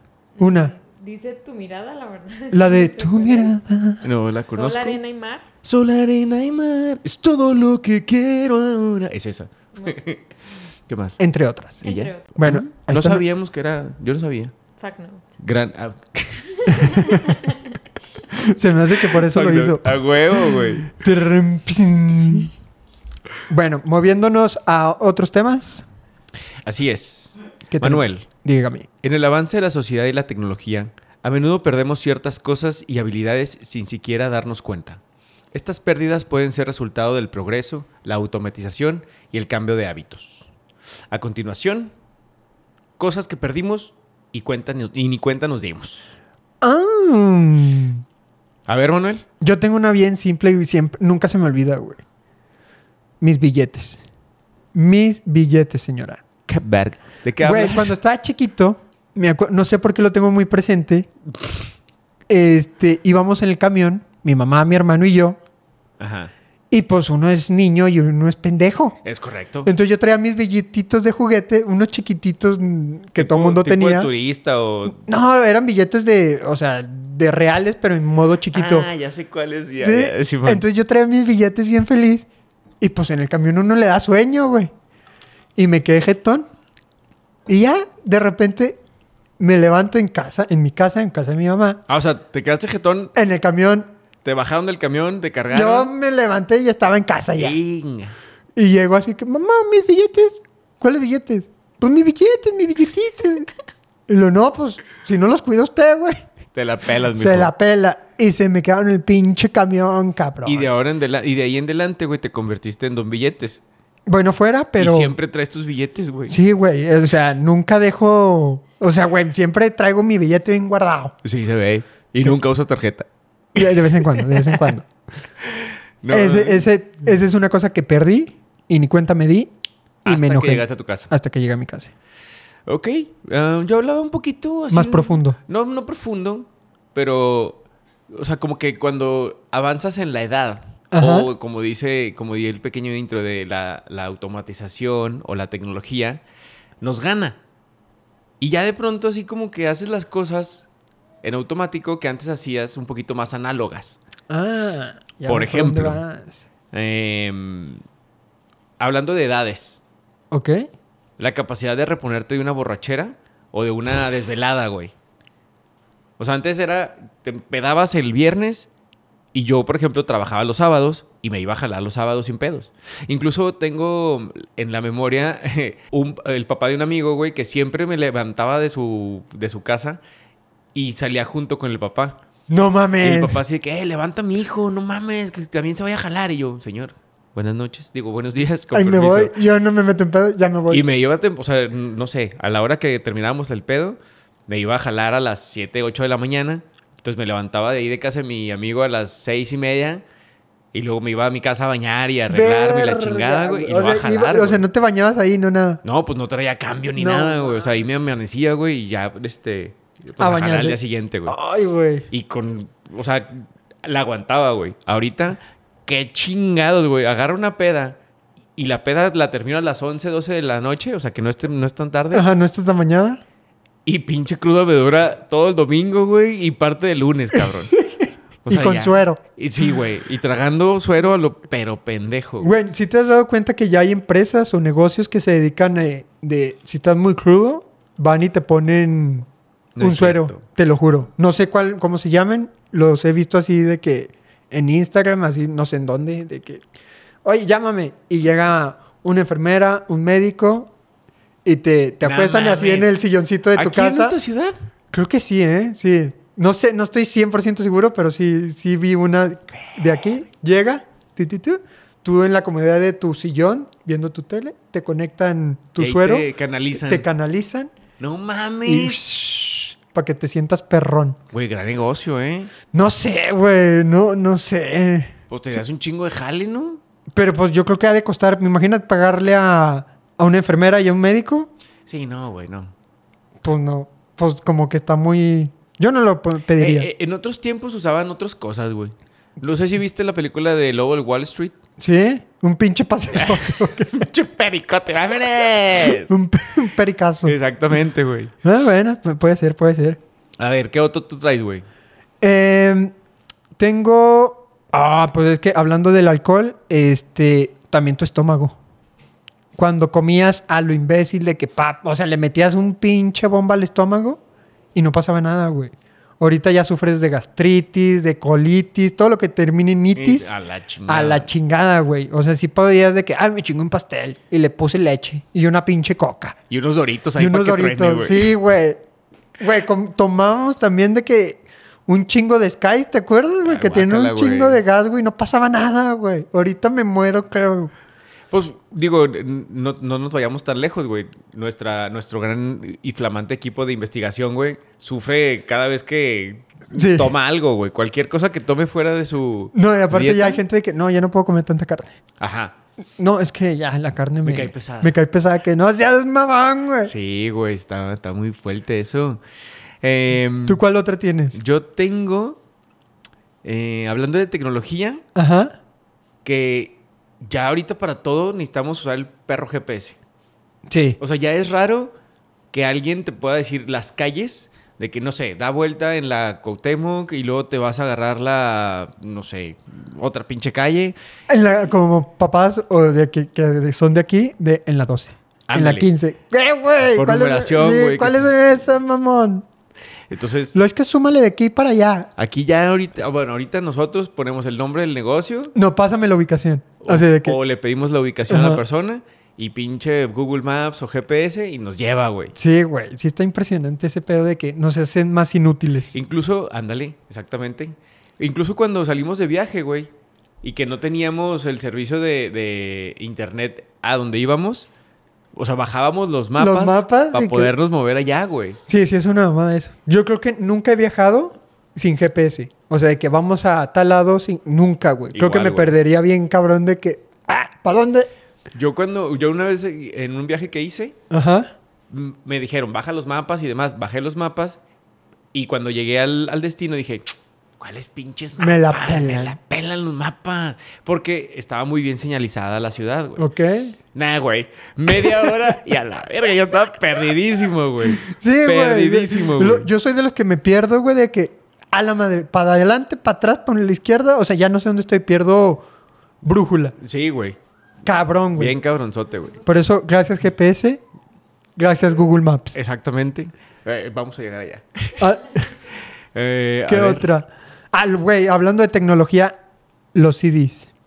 Una. Dice tu mirada, la verdad. es La que de no sé tu cuál es. mirada. No, la Sol, conozco. arena y mar. Sol, arena y mar. Es todo lo que quiero ahora. Es esa. ¿Qué más? Entre otras. ¿Y ya? Entre otros. Bueno, ahí No está. sabíamos que era. Yo no sabía. Fuck no. Gran. ah, Se me hace que por eso lo Magno- hizo. A huevo, güey. Terrem, psin. Bueno, moviéndonos a otros temas. Así es. ¿Qué tenemos? Manuel, Dígame. en el avance de la sociedad y la tecnología, a menudo perdemos ciertas cosas y habilidades sin siquiera darnos cuenta. Estas pérdidas pueden ser resultado del progreso, la automatización y el cambio de hábitos. A continuación, cosas que perdimos y, cuenta ni- y ni cuenta nos dimos. Ah, A ver, Manuel. yo tengo una bien simple y siempre, nunca se me olvida, güey. Mis billetes. Mis billetes, señora. Qué verga. ¿De qué Güey, hablas? cuando estaba chiquito, me acu- no sé por qué lo tengo muy presente. Este, íbamos en el camión, mi mamá, mi hermano y yo. Ajá. Y pues uno es niño y uno es pendejo. Es correcto. Entonces yo traía mis billetitos de juguete, unos chiquititos mm, que todo el mundo Tipo de tenía. turista o No, eran billetes de, o sea, de reales, pero en modo chiquito. Ah, ya sé cuál es. Ya, ¿Sí? ya, Simón. Entonces yo traía mis billetes bien feliz. Y pues en el camión uno le da sueño, güey. Y me quedé jetón. Y ya, de repente, me levanto en casa, en mi casa, en casa de mi mamá. Ah, o sea, te quedaste jetón, En el camión. te bajaron del camión, te Yo cargaron. me levanté y ya estaba en casa ya. Inga. Y llego así que, mamá, mis billetes. ¿Cuáles billetes? Pues mis billetes, mis billetitos. Y lo no, pues si no los cuida usted, güey. Te la pelas, mijo. Se la pela. Y se me quedaron en el pinche camión, cabrón. y de ahora en dela- y de ahí en adelante, güey, te convertiste en don billetes. Bueno, fuera, pero. Y siempre traes tus billetes, güey. Sí, güey. eh, O sea, nunca dejo. O sea, güey, siempre traigo mi billete bien guardado. Sí, se ve. Y Sí. nunca usas tarjeta. Y De vez en cuando, de vez en cuando. No, ese, ese- esa es una cosa que perdí y ni cuenta me di y hasta me enojé. que llegaste a tu casa. Hasta que llegué a mi casa. Ok. ah, yo hablaba un poquito así. Más profundo. No, no profundo, pero. O sea, como que cuando avanzas en la edad, Ajá. o como dice, como di el pequeño intro de la, la automatización o la tecnología, nos gana. Y ya de pronto, así como que haces las cosas en automático que antes hacías un poquito más análogas. Ah, ya Por veo por dónde ejemplo. Em, hablando de edades, Ok. la capacidad de reponerte de una borrachera o de una desvelada, güey. O sea, antes era, te pedabas el viernes y yo, por ejemplo, trabajaba los sábados y me iba a jalar los sábados sin pedos. Incluso tengo en la memoria un- el papá de un amigo, güey, que siempre me levantaba de su, de su casa y salía junto con el papá. No Y mames. el papá así de que, eh, levanta a mi hijo, no mames, que también se vaya a jalar. Y yo, señor, buenas noches, digo, buenos días, con Ay, me permiso". voy. Yo no me meto en pedo, ya me voy. Y me iba, a tem- o sea, no sé, a la hora que terminábamos el pedo, me iba a jalar a las 7, 8 de la mañana. Entonces me levantaba de ahí de casa de mi amigo a las 6 y media. Y luego me iba a mi casa a bañar y a arreglarme y la Verga, chingada, güey. Y o lo iba a sea, jalar. iba- o sea, güey. no te bañabas ahí, no nada. no... pues no traía cambio ni No, nada, güey. O sea, ahí me amanecía, güey, y ya, este. Pues, a A jalar al bañarse. día siguiente, güey. Ay, güey. Y con. O sea, la aguantaba, güey. Ahorita, qué chingados, güey. Agarra una peda y la peda la termino a las 11, 12 de la noche. O sea, que no, esté, no es tan tarde. Ajá, ¿no estás tan bañada? Y pinche cruda me dura todo el domingo, güey, y parte del lunes, cabrón. O Y con suero. Y sí, güey. Y tragando suero a lo pero pendejo. güey. Güey, si te has dado cuenta que ya hay empresas o negocios que se dedican eh, de, si estás muy crudo, van y te ponen No un es suero, cierto. te lo juro. No sé cuál, cómo se llamen, los he visto así de que en Instagram, así no sé en dónde, de que, oye, llámame. Y llega una enfermera, un médico, y te, te No acuestan así en mames. el silloncito de tu ¿Aquí en casa. esta ciudad? Creo que sí, ¿eh? Sí. No sé, no estoy 100% seguro, pero sí, sí vi una de aquí. Llega, ti, ti, tu, Tú en la comodidad de tu sillón, viendo tu tele, te conectan tu Y ahí suero, Te canalizan. te canalizan no y mames. para que te sientas perrón. Güey, gran negocio, ¿eh? No sé, güey, no, no sé. Pues te das un chingo de jale, ¿no? Pero pues yo creo que ha de costar, me imagino pagarle a, a una enfermera y a un médico, Sí, no, güey, no. pues no, pues como que está muy... Yo no lo po- pediría. Eh, eh, en otros tiempos usaban otras cosas, güey. No sé si viste la película de Lobo de Wall Street. ¿Sí? Un pinche paseo, ¡Pinche pericote, vámonos! un, pe- un pericazo. Exactamente, güey. Ah, bueno, pu- puede ser, puede ser. A ver, ¿qué otro tú traes, güey? Eh, tengo. Ah, pues es que hablando del alcohol, este, también tu estómago. Cuando comías a lo imbécil de que pap, o sea, le metías un pinche bomba al estómago y no pasaba nada, güey. Ahorita ya sufres de gastritis, de colitis, todo lo que termine en itis. A la chingada. A la chingada, güey. O sea, sí podías de que, ay, me chingó un pastel y le puse leche y una pinche coca Y unos doritos ahí y unos para que doritos. truene, güey. sí, güey. Güey, com- tomábamos también de que un chingo de Sky, ¿te acuerdas, güey? Ah, que tenía guácala, un chingo güey. de gas, güey. No pasaba nada, güey. Ahorita me muero, creo. Pues digo, n- no, no nos vayamos tan lejos, güey. Nuestra, nuestro gran y flamante equipo de investigación, güey, sufre cada vez que Sí. toma algo, güey. Cualquier cosa que tome fuera de su. No, y aparte ya dieta. hay gente de que, no, ya no puedo comer tanta carne. Ajá. No, es que ya la carne me, Me cae pesada. Me cae pesada, que no seas mamán, güey. Sí, güey, está, está muy fuerte eso. Em, ¿Tú cuál otra tienes? Yo tengo. eh, hablando de tecnología, Ajá. que ya ahorita para todo necesitamos usar el perro GPS. Sí. O sea, ya es raro que alguien te pueda decir las calles de que, no sé, da vuelta en la Cuauhtémoc y luego te vas a agarrar la, no sé, otra pinche calle. En la- como papás o de que, que son de aquí, de en la 12. En Ándale. la 15. ¿Qué, güey? Por ¿Cuál es- numeración, sí, güey, que ¿Cuál es se- esa, mamón? Entonces, Lo es que súmale de aquí para allá. aquí ya ahorita, bueno, ahorita nosotros ponemos el nombre del negocio No, pásame la ubicación. o, O sea, de que. o le pedimos la ubicación a la Ajá. persona y pinche Google Maps o GPS y nos lleva, güey. Sí, güey. Sí está impresionante ese pedo de que nos hacen más inútiles. Incluso, ándale, exactamente. Incluso cuando salimos de viaje, güey, y que no teníamos el servicio de, de internet a donde íbamos, o sea, bajábamos los mapas, mapas y para que- podernos mover allá, güey. Sí, sí, es una mamada eso. Yo creo que nunca he viajado sin GPS. O sea, de que vamos a tal lado sin. Nunca, güey. Creo Igual, que me güey. perdería bien, cabrón, de que. ¡Ah! ¿Para dónde? Yo cuando, yo una vez eh, en un viaje que hice, Ajá. m- me dijeron, baja los mapas y demás, bajé los mapas, y cuando llegué al, al destino dije, ¿cuáles pinches mapas? Me la Ah, Me pelan". la pelan los mapas, porque estaba muy bien señalizada la ciudad, güey. Ok. Nah, güey. Media hora y a la verga. Yo estaba perdidísimo, güey. Sí, güey. Perdidísimo, Lo- güey. Yo soy de los que me pierdo, güey, de que. A la madre. Para adelante, para atrás, para la izquierda. O sea, ya no sé dónde estoy. Pierdo brújula. Sí, güey. Cabrón, güey. Bien cabronzote, güey. Por eso, gracias GPS, gracias Google Maps. Exactamente. Eh, vamos a llegar allá. Ah, Eh, a ¿Qué ver. otra? Al güey, hablando de tecnología, los CDs.